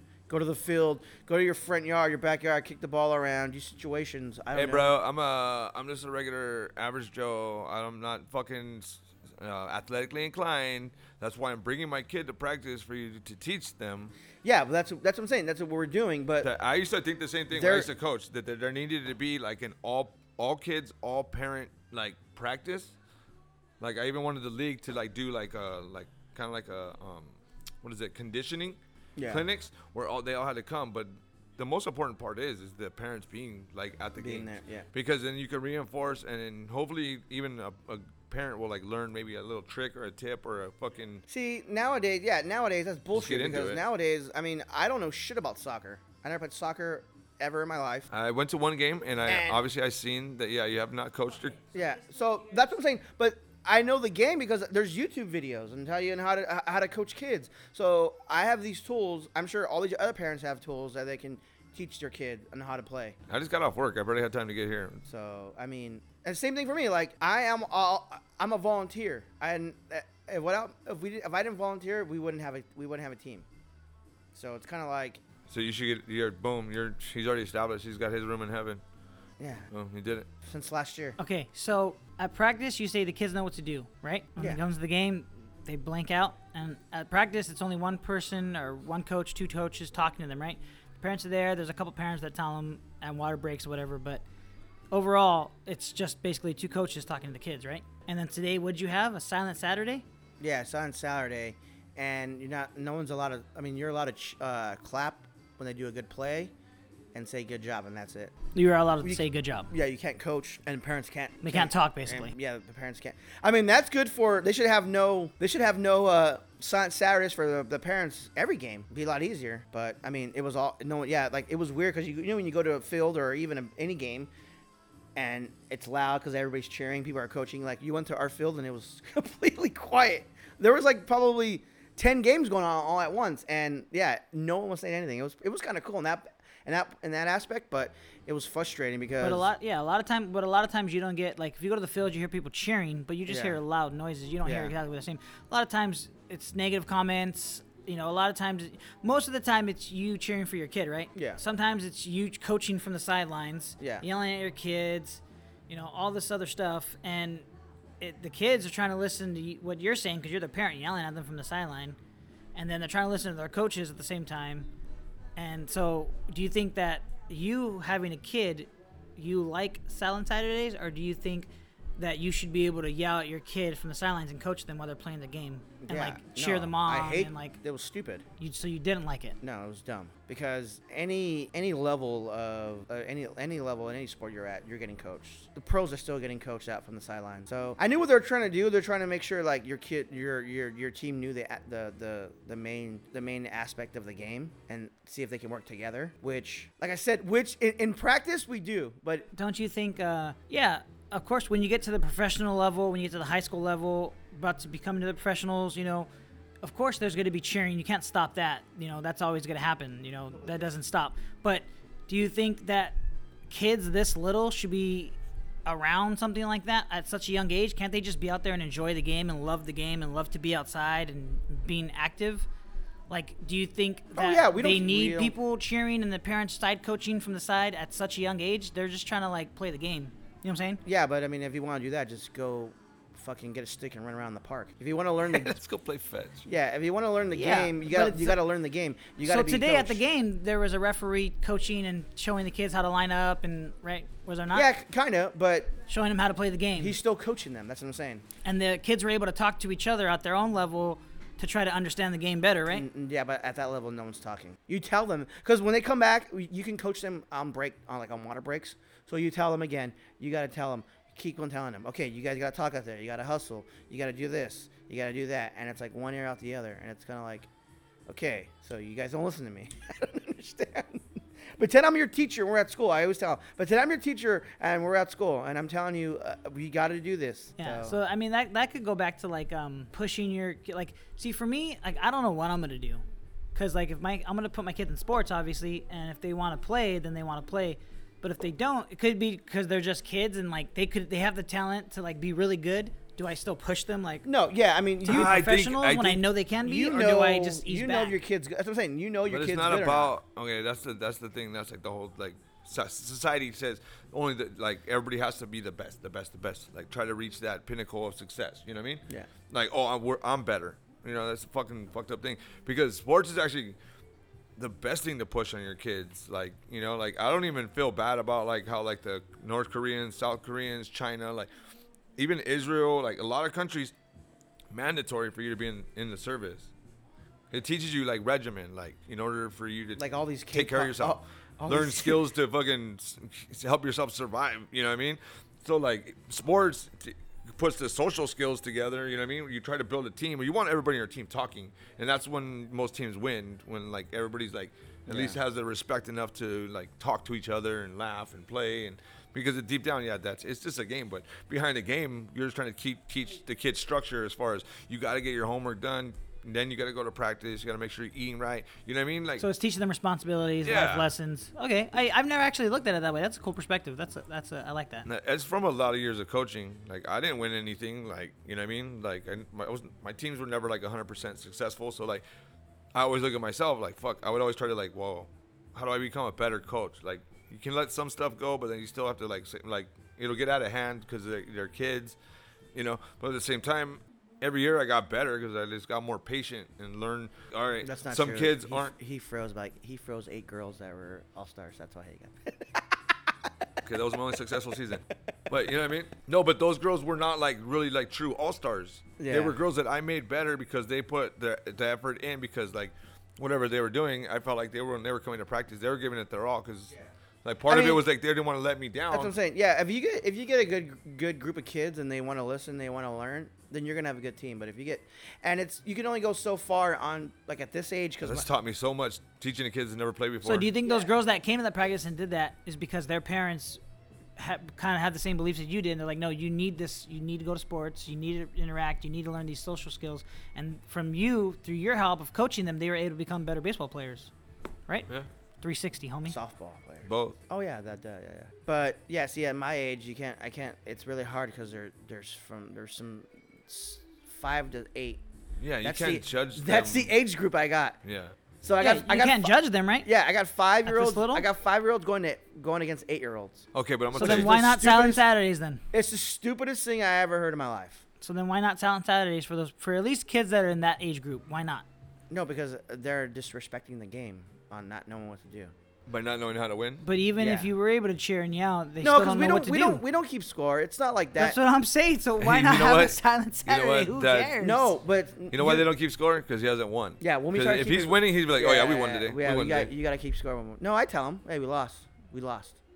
Go to the field, go to your front yard, your backyard, kick the ball around, do situations. I don't Hey, know. bro, I'm a I'm just a regular average Joe. I'm not fucking uh, athletically inclined. That's why I'm bringing my kid to practice for you to teach them. Yeah, but that's that's what I'm saying. That's what we're doing. But That- I used to think the same thing when There- I used to coach that there, there needed to be like an all all kids all parent like practice. Like I even wanted the league to like do like a like kind of like a um what is it conditioning Yeah. clinics where all they all had to come, but. The most important part is is the parents being like at the Being games, there, yeah. Because then you can reinforce, and then hopefully even a, a parent will like learn maybe a little trick or a tip or a fucking See, nowadays, yeah, nowadays that's bullshit. into Because it. nowadays, I mean, I don't know shit about soccer. I never played soccer ever in my life. I went to one game and I And- obviously I seen that yeah you have not coached your Yeah, so that's what I'm saying. But I know the game because there's YouTube videos and tell you how to h- how to coach kids. So I have these tools. I'm sure all these other parents have tools that they can teach your kid on how to play. I just got off work. I barely had time to get here. So I mean, and same thing for me. Like I am, all, I'm a volunteer. And eh, if without if we did, if I didn't volunteer, we wouldn't have a we wouldn't have a team. So it's kind of like, So you should get your boom. You're he's already established. He's got his room in heaven. yeah, Boom, he did it. since last year. Okay, so at practice, you say the kids know what to do, right? When Yeah. it comes to the game, they blank out. And at practice, it's only one person or one coach, two coaches talking to them, right? parents are there. There's a couple parents that tell them and water breaks or whatever. But overall, it's just basically two coaches talking to the kids, right? And then today, what'd you have? A silent Saturday? Yeah, it's on Saturday, and you're not. No one's allowed to. I mean, you're allowed to ch- uh, clap when they do a good play, and say good job, and that's it. You were allowed to You- say good job. Yeah, you can't coach, and parents can't. They can't talk, basically. And, yeah, the parents can't. I mean, that's good for. They should have no. They should have no uh, Sa- Saturdays for the, the parents. Every game It'd be a lot easier. But I mean, it was all no. Yeah, like it was weird because you, you know when you go to a field or even a, any game. And it's loud because everybody's cheering. People are coaching. Like you went to our field and it was completely quiet. There was like probably ten games going on all at once, and yeah, no one was saying anything. It was it was kind of cool in that in that in that aspect, but it was frustrating because But a lot, yeah, a lot of time. But a lot of times you don't get like if you go to the field, you hear people cheering, but you just Yeah. hear loud noises. You don't hear Yeah. exactly the same. A lot of times it's negative comments. You know, a lot of times, most of the time it's you cheering for your kid, right? Yeah. Sometimes it's you coaching from the sidelines. Yeah. Yelling at your kids, you know, all this other stuff, and it, the kids are trying to listen to you, what you're saying because you're the parent yelling at them from the sideline, and then they're trying to listen to their coaches at the same time. And so, do you think that you having a kid, you like silent Saturdays, or do you think that you should be able to yell at your kid from the sidelines and coach them while they're playing the game and Yeah, like cheer no, them on I hate and like it was stupid. you? So you didn't like it. No, it was dumb because any any level of uh, any any level in any sport you're at, you're getting coached. The pros are still getting coached out from the sideline. So I knew what they were trying to do. They're trying to make sure like your kid, your your your team knew the the the, the main the main aspect of the game and see if they can work together. Which, like I said, which in, in practice we do, but Don't you think? Uh, yeah, of course. When you get to the professional level, when you get to the high school level, about to become the professionals, you know, of course there's going to be cheering. You can't stop that. You know, that's always going to happen. You know, that doesn't stop. But do you think that kids this little should be around something like that at such a young age? Can't they just be out there and enjoy the game and love the game and love to be outside and being active? Like, do you think that Oh, yeah, we don't- they need we don't- people cheering and the parents side coaching from the side at such a young age? They're just trying to like play the game. You know what I'm saying? yeah, but I mean, if you want to do that, just go fucking get a stick and run around the park. If you want to learn the Let's go play fetch. Yeah, if you want to learn the Yeah, game, you but got it's you a- got to learn the game. You got So to be today at the coached. game, there was a referee coaching and showing the kids how to line up and right was there not? Yeah, kind of, but Showing them how to play the game. he's still coaching them. That's what I'm saying. and the kids were able to talk to each other at their own level to try to understand the game better, right? Mm, Yeah, but at that level, no one's talking. You tell them because when they come back, y- you can coach them on break, on like on water breaks. So you tell them again. You got to tell them. Keep on telling them. Okay, you guys got to talk out there. You got to hustle. You got to do this. You got to do that. And it's like one ear out the other, and it's kind of like, okay, so you guys don't listen to me. I don't understand. Pretend I'm your teacher. We're at school. I always tell. Pretend I'm your teacher, and we're at school, and I'm telling you, uh, we got to do this. Yeah. So I mean that that could go back to like um pushing your ki- like see for me like I don't know what I'm gonna do, cause like if my I'm gonna put my kids in sports obviously, and if they want to play then they want to play, but if they don't it could be because they're just kids and like they could they have the talent to like be really good. Do I still push them like no, yeah, I mean, you, I think- professionals I when I think know they can be, you or know, do I just ease you back? know your kids. That's what I'm saying. You know your But kids. it's not good or about okay. That's the that's the thing. That's like the whole like so- society says only that like everybody has to be the best, the best, the best. Like try to reach that pinnacle of success. You know what I mean? Yeah. Like oh, I'm we're, I'm better. You know that's a fucking fucked up thing because sports is actually the best thing to push on your kids. Like you know like I don't even feel bad about like how like the North Koreans, South Koreans, China, like even Israel, like a lot of countries mandatory for you to be in, in the service. It teaches you like regimen, like in order for you to Like all these take care K-pop- of yourself, all- all learn these- skills to fucking s- s- help yourself survive. You know what I mean? So like sports t- puts the social skills together. You know what I mean? You try to build a team, or you want everybody on your team talking, and that's when most teams win. When like everybody's like at least has the respect enough to like talk to each other and laugh and play and. Because it- deep down, yeah, that's it's just a game. But behind the game, you're just trying to keep teach the kids structure as far as you got to get your homework done Then you got to go to practice. You got to make sure you're eating right. You know what I mean? Like So it's teaching them responsibilities, Yeah. life lessons. Okay, I, I've never actually looked at it that way. That's a cool perspective. That's a, that's a, I like that. No, It's from a lot of years of coaching. Like I didn't win anything. Like you know what I mean. Like I, my, I was, my teams were never like 100% successful. So like I always look at myself like fuck. I would always try to like whoa, how do I become a better coach? Like you can let some stuff go, but then you still have to like say, like it'll get out of hand because they're, they're kids, you know. But at the same time. Every year I got better because I just got more patient and learned. All right, That's not some true. kids He- aren't He froze like he froze eight girls that were all stars. That's why he got. Okay, that was my only successful season. But you know what I mean? No, but those girls were not like really like true all stars. They Yeah. were girls that I made better because they put the, the effort in because like whatever they were doing, I felt like they were when they were coming to practice, they were giving it their all because like part I of it mean- was like they didn't want to let me down. That's what I'm saying. Yeah, if you get if you get a good good group of kids and they want to listen, they want to learn, then you're gonna have a good team. But if you get, and it's you can only go so far on like at this age That's because taught me so much teaching the kids that never played before. So do you think those girls that came to that practice and did that is because their parents ha- kind of had the same beliefs that you did? And they're like, no, you need this. You need to go to sports. You need to interact. You need to learn these social skills. And from you, through your help of coaching them, they were able to become better baseball players, right? Yeah. 360, homie. softball player. both? Oh yeah, that, that yeah, yeah. But yeah, see, at my age, you can't. I can't. It's really hard because there there's from there's some s- five to eight. Yeah, you That's can't the, judge. That's them. the age group I got. yeah. So I yeah, got. you I got can't fi- judge them, right? Yeah, I got five year olds. little? I got five year olds going to going against eight year olds. Okay, but I'm gonna So tell then you why this. not Silent Saturdays then? It's the stupidest thing I ever heard in my life. So then why not Silent Saturdays for those for at least kids that are in that age group? Why not? No, because they're disrespecting the game on not knowing what to do. by not knowing how to win. But even if Yeah. you were able to cheer and yell, they No, still because don't we know don't what to we do. don't we don't keep score. It's not like that. That's what I'm saying. So why You not know have a what? Silent You know Saturday? what? Who That- cares? no, but You know why they don't keep score? Because he hasn't won. Yeah, when we 'Cause started if he's keeping- winning, he'd be like, "Oh yeah, we won today. Yeah, we you won today." got you got to keep score. When we, no, I tell them, hey, we lost. We lost.